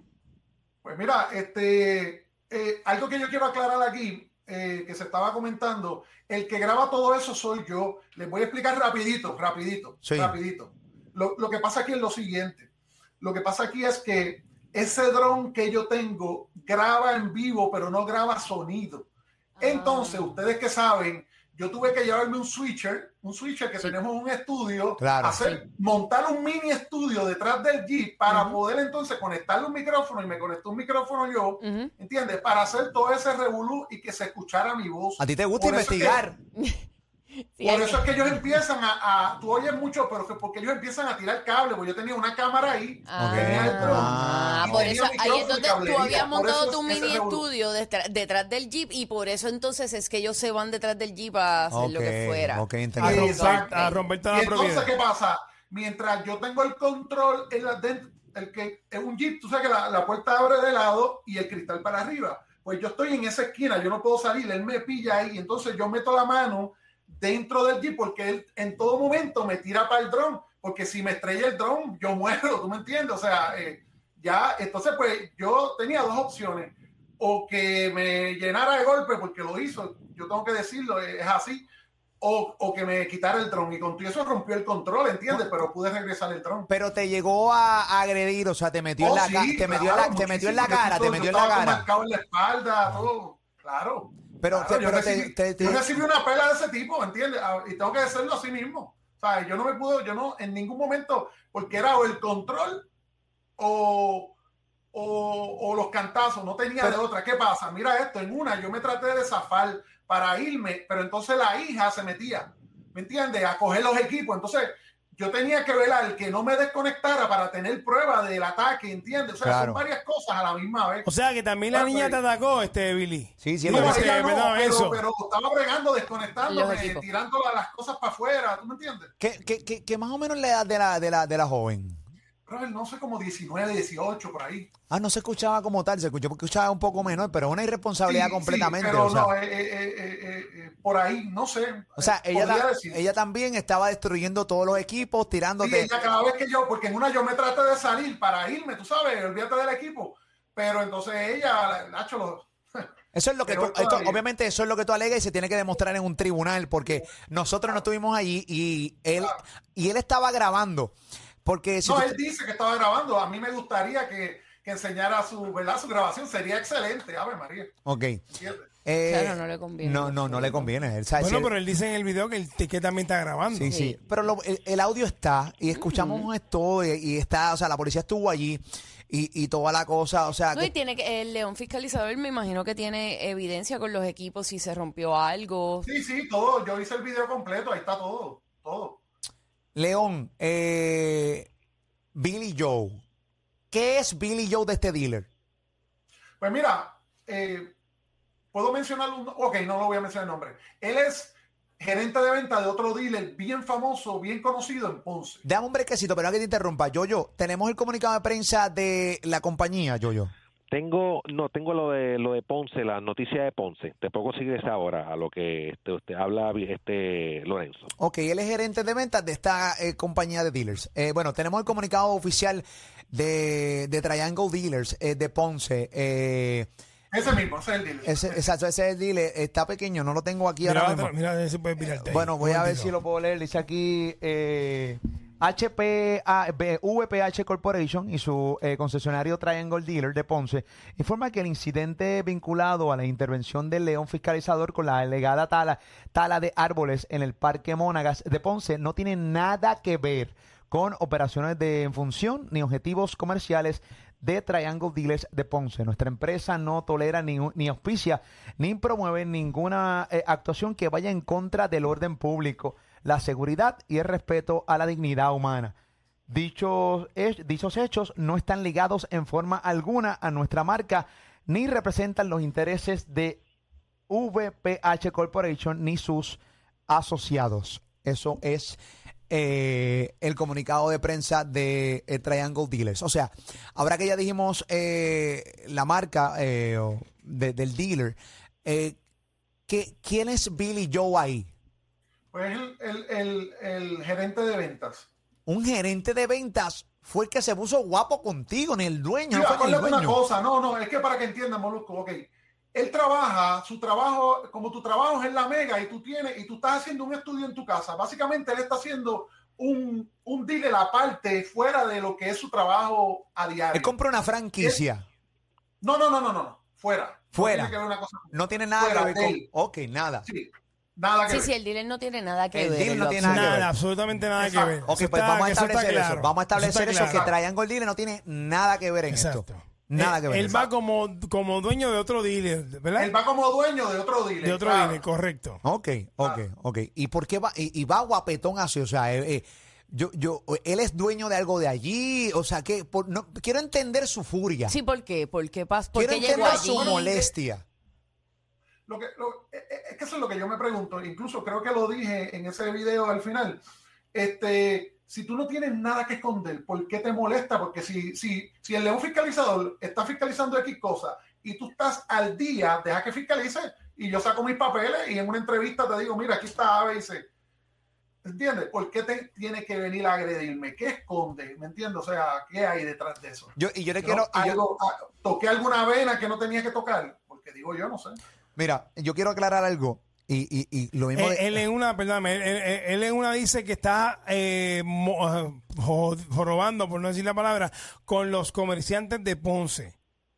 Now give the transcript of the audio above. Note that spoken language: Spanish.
Pues mira, este, eh, algo que yo quiero aclarar aquí, eh, que se estaba comentando, el que graba todo eso soy yo. Les voy a explicar rapidito, rapidito, Sí. rapidito. Lo, lo que pasa aquí es lo siguiente. Lo que pasa aquí es que ese dron que yo tengo graba en vivo, pero no graba sonido. Entonces, ustedes que saben, yo tuve que llevarme un switcher, un switcher que tenemos en un estudio, Claro. hacer, montar un mini estudio detrás del Jeep para poder entonces conectarle un micrófono y me conectó un micrófono yo, Ujú. ¿entiendes? Para hacer todo ese revolú y que se escuchara mi voz. A ti te gusta Por eso es que- investigar. Sí, Por hay- eso es que ellos empiezan a, a- tú oyes mucho, pero que- porque ellos empiezan a tirar cable, porque yo tenía una cámara ahí. Ah, tenía el dron, ah, y por tenía eso ahí micrófono y es donde tú cablería, habías por montado eso tu es que se mini revolú- estudio detrás, detrás del Jeep y por eso entonces es que ellos se van detrás del Jeep a hacer lo Ok, que fuera. ok, A entendido. romper, Exacto. a romper toda Y la propiedad. entonces, ¿qué pasa? Mientras yo tengo el control, en la- dentro- el que es un jeep, tú sabes que la, la puerta abre de lado y el cristal para arriba. Pues yo estoy en esa esquina, yo no puedo salir, él me pilla ahí, entonces yo meto la mano dentro del jeep porque él en todo momento me tira para el dron, porque si me estrella el dron, yo muero, ¿tú me entiendes? O sea, eh, ya, entonces pues yo tenía dos opciones, o que me llenara de golpe porque lo hizo, yo tengo que decirlo, eh, es así, o, o que me quitara el dron y con todo eso rompió el control, ¿entiendes? Pero pude regresar el dron. Pero te llegó a agredir, o sea, te metió en Oh, la sí, cara, te metió en claro, la, te metió en la muchísimo. cara, Yo te metió en la estaba cara. marcado en la espalda, todo. Claro. Pero Claro, te- yo, pero te- recibí, te- te- yo recibí una pela de ese tipo, ¿entiendes? Ah, Y tengo que decirlo así mismo. O sea, yo no me pude, yo no, en ningún momento, porque era o el control o, o, o los cantazos, no tenía de otra. ¿Qué pasa? Mira esto, en una yo me traté de zafar para irme, pero entonces la hija se metía, ¿me entiendes? A coger los equipos. Entonces yo tenía que velar que no me desconectara para tener prueba del ataque, ¿entiendes? O sea, Claro. son varias cosas a la misma vez. O sea que también la Ah, niña te pero- atacó, este Billy. Sí, sí, Digo, pero- No, este, ella no, ¿verdad? pero, Eso. pero estaba bregando, Los desconectándome, equipos. tirando la- las cosas para afuera, ¿tú me entiendes? ¿Qué, qué- qué- qué más o menos la edad de la, de la, de la joven? Pero no sé, como 19, 18, por ahí. Ah, no se escuchaba como tal, se escuchó porque escuchaba un poco menor, pero una irresponsabilidad Sí, sí, completamente. pero o sea, no, eh, eh, eh, eh, eh, eh, por ahí, no sé. o sea, eh, ella, podría ta- decir. ella también estaba destruyendo todos los equipos, Sí, tirándote. ella cada vez que yo, porque en una yo me traté de salir para irme, tú sabes, olvídate del equipo. Pero entonces ella, Nacho, lo- Eso es lo que Pero tú- esto- todavía. obviamente eso es lo que tú alegas y se tiene que demostrar en un tribunal porque nosotros no estuvimos allí y él y él estaba grabando porque si Ah. no, tú- él dice que estaba grabando. A mí me gustaría que, que enseñara su, ¿verdad? su grabación, sería excelente, Ave María. ok ¿entiendes? Eh, Claro, no le conviene. no no no le conviene él sabe, si Bueno, él- pero él dice en el video que el ticket también está grabando. Sí, sí. Pero lo- el, el audio está y escuchamos esto y, y está, o sea, la policía estuvo allí y, y toda la cosa, o sea, No, y que- tiene que, el león fiscalizador me imagino que tiene evidencia con los equipos si se rompió algo. Sí, sí, todo. Yo hice el video completo, ahí está todo, todo. León, eh, Billy Joe, ¿qué es Billy Joe de este dealer? Pues mira, eh, puedo mencionar un. Ok, no lo voy a mencionar el nombre. Él es gerente de venta de otro dealer bien famoso, bien conocido en Ponce. Dame un brequecito, pero no que te interrumpa. Yoyo, tenemos el comunicado de prensa de la compañía, Yoyo. Tengo, no, tengo lo de lo de Ponce, la noticia de Ponce. Te puedo conseguir esa hora a lo que este, usted habla este Lorenzo. Ok, él es gerente de ventas de esta eh, compañía de dealers. Eh, bueno, tenemos el comunicado oficial de, de Triangle Dealers eh, de Ponce. Eh, Ese mismo, ese es el dealer. Ese, exacto, ese es el dile, está pequeño, no lo tengo aquí Mira, ahora atrás, mismo. mira, a ver si puedes mirarte ahí. Bueno, voy a ver si Momentito. lo puedo leer. Dice aquí eh, HPA B- VPH Corporation y su eh, concesionario Triangle Dealer de Ponce informa que el incidente vinculado a la intervención del león fiscalizador con la alegada tala, tala de árboles en el Parque Mónagas de Ponce no tiene nada que ver con operaciones de en función ni objetivos comerciales de Triangle Dealers de Ponce. Nuestra empresa no tolera ni, ni auspicia ni promueve ninguna eh, actuación que vaya en contra del orden público, la seguridad y el respeto a la dignidad humana. Dichos, he- dichos hechos no están ligados en forma alguna a nuestra marca ni representan los intereses de VPH Corporation ni sus asociados. Eso es eh, el comunicado de prensa de eh, Triangle Dealers. O sea, ahora que ya dijimos eh, la marca eh, o de- del dealer, eh, ¿qué- ¿quién es Billy Joe ahí? Pues es el, el- el- el gerente de ventas. Un gerente de ventas fue el que se puso guapo contigo, ni el dueño. Sí, no fue ni el acuérdate una dueño. cosa, no, no, es que para que entiendan, Molusco, ok. Él trabaja, su trabajo, como tu trabajo es en la mega y tú tienes, y tú estás haciendo un estudio en tu casa. Básicamente él está haciendo un, un dealer aparte, fuera de lo que es su trabajo a diario. Él compra una franquicia. Eh, No, no, no, no, no, no. Fuera. Fuera. No tiene que ver una cosa. No tiene nada Fuera que ver de con... él. Ok, nada. Sí. Nada que Sí, ver. sí, el dealer no tiene nada que El ver. dealer en no lo tiene nada absoluto. que ver. Nada, absolutamente nada que Exacto. ver. Ok, Eso pues está- vamos a eso está establecer eso. claro. Vamos a establecer está eso, que claro. Triangle Dealer no tiene nada que ver en esto. Exacto. Eh, Nada que ver. Él va como, como dueño de otro dealer, ¿verdad? Él va como dueño de otro dealer. de otro claro. dealer, correcto. Ok, ok, ok. ¿Y por qué va, y, y va guapetón así? O sea, eh, eh, yo, yo, él es dueño de algo de allí. O sea, que por- no, quiero entender su furia. Sí, ¿por qué? ¿Por qué, pas- por quiero qué llegó entender allí? su molestia. Lo que, lo- eh, eh, es que eso es lo que yo me pregunto. Incluso creo que lo dije en ese video al final. Este, si tú no tienes nada que esconder, ¿por qué te molesta? Porque si, si, si el león fiscalizador está fiscalizando X cosa y tú estás al día, deja que fiscalice y yo saco mis papeles y en una entrevista te digo, mira, aquí está A, B y C. ¿Entiendes? ¿Por qué te tiene que venir a agredirme? ¿Qué esconde? ¿Me entiendes? O sea, ¿qué hay detrás de eso? Yo, y yo le ¿No? quiero. y yo- Algo- a- toqué alguna vena que no tenía que tocar, porque digo yo, no sé. mira, yo quiero aclarar algo. Y, y, y lo mismo. de- Él, Eh, él en una, perdóname, él, él- él en una dice que está eh, mo- jo- jorobando, por no decir la palabra, con los comerciantes de Ponce.